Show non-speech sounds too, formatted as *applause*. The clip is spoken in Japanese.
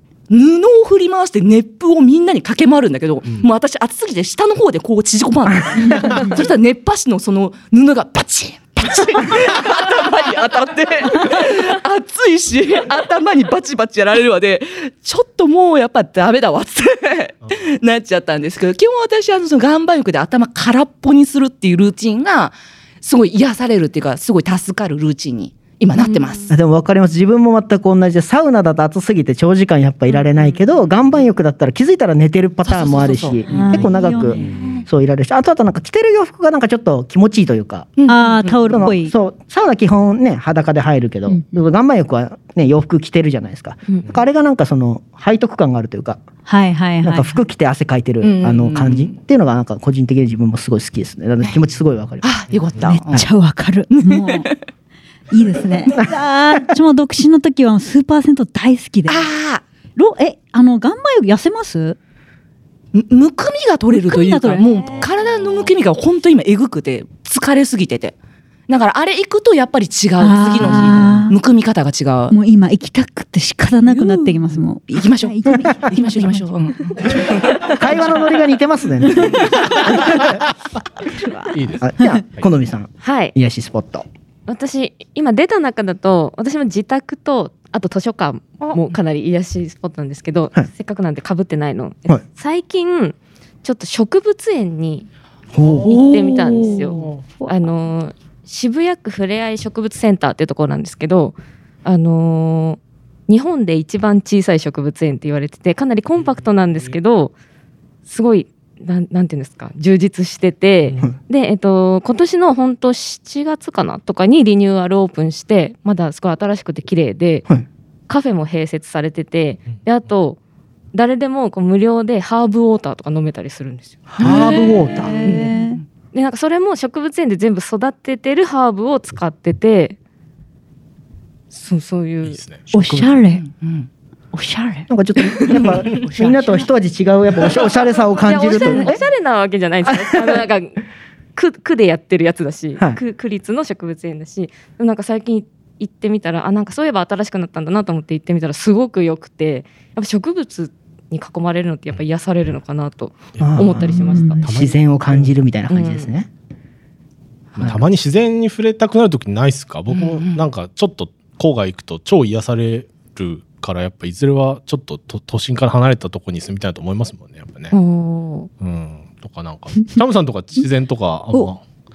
布を振り回して熱風をみんなにかけ回るんだけど、もう私暑すぎて下の方でこう縮こまる *laughs* のそしたら熱波師のその布がパチンパチン頭に当たって暑いし頭にバチバチやられるわでちょっともうやっぱダメだわってなっちゃったんですけど基本私はその岩盤浴で頭空っぽにするっていうルーチンがすごい癒されるっていうかすごい助かるルーチンに今なってます。あでも分かります自分も全く同じでサウナだと暑すぎて長時間やっぱいられないけど、岩盤浴だったら気づいたら寝てるパターンもあるしそうそうそうそう結構長あーいいよくそういられるしあとあとなんか着てる洋服がなんかちょっと気持ちいいというか。ああタオルそっのぽいそうサウナ基本ね裸で入るけど、うんでも岩盤浴はね洋服着てるじゃないですか,、うんあれがなんかその背徳感があるというか、はいはいはいなんか服着て汗かいてる、うんあの感じっていうのがなんか個人的に自分もすごい好きですねだから気持ちすごいわかりますあよかった。めっちゃわかる。もういいです *laughs* ね。あーうちも独身の時はスーパー銭湯大好きで。ああロえ、あの、岩盤浴痩せますむむくみが取れるというかむくみが取れもるう体のむくみが本当今えぐくて疲れすぎててだからあれ行くとやっぱり違う次のあ日ーむくみ方が違うもう今行きたくて仕方なくなってきます、もう。行きましょう行き行きましょう行きましょう、うん会話のノリが似てますね。いいです。あじゃあ、好みさん、はい癒しスポット。私今出た中だと私も自宅とあと図書館もかなり癒しスポットなんですけど、はいせっかくなんでかぶってないの、はい最近ちょっと植物園にほ行ってみたんですよ。あのー渋谷区ふれあい植物センターっていうところなんですけど、あのー日本で一番小さい植物園って言われててかなりコンパクトなんですけどすごいなんなんていうんですか充実してて、で、えっと、今年の本当7月かなとかにリニューアルオープンしてまだすごい新しくて綺麗で、はいカフェも併設されててであと誰でもこう無料でハーブウォーターとか飲めたりするんですよハーブウォーター。へでなんかそれも植物園で全部育ててるハーブを使っててそうそういいいうですね。おしゃれ。うんおしゃれなんかちょっと、やっぱ、みんなと一味違う、やっぱおしゃおしゃれさを感じるといいうやおしゃれおしゃれなわけじゃないんですよ *laughs* あのなんか区区でやってるやつだし、はい区区立の植物園だしでもなんか最近行ってみたらあなんかそういえば新しくなったんだなと思って行ってみたらすごく良くてやっぱ植物に囲まれるのってやっぱ癒されるのかなと思ったりしましたうん自然を感じるみたいな感じですね。はいたまに自然に触れたくなる時ないっすか僕もなんかちょっと郊外行くと超癒されるからやっぱいずれはちょっと都都心から離れたとこに住みたいと思いますもんねやっぱね。おーうん、とかなんかタムさんとか自然とかあんまお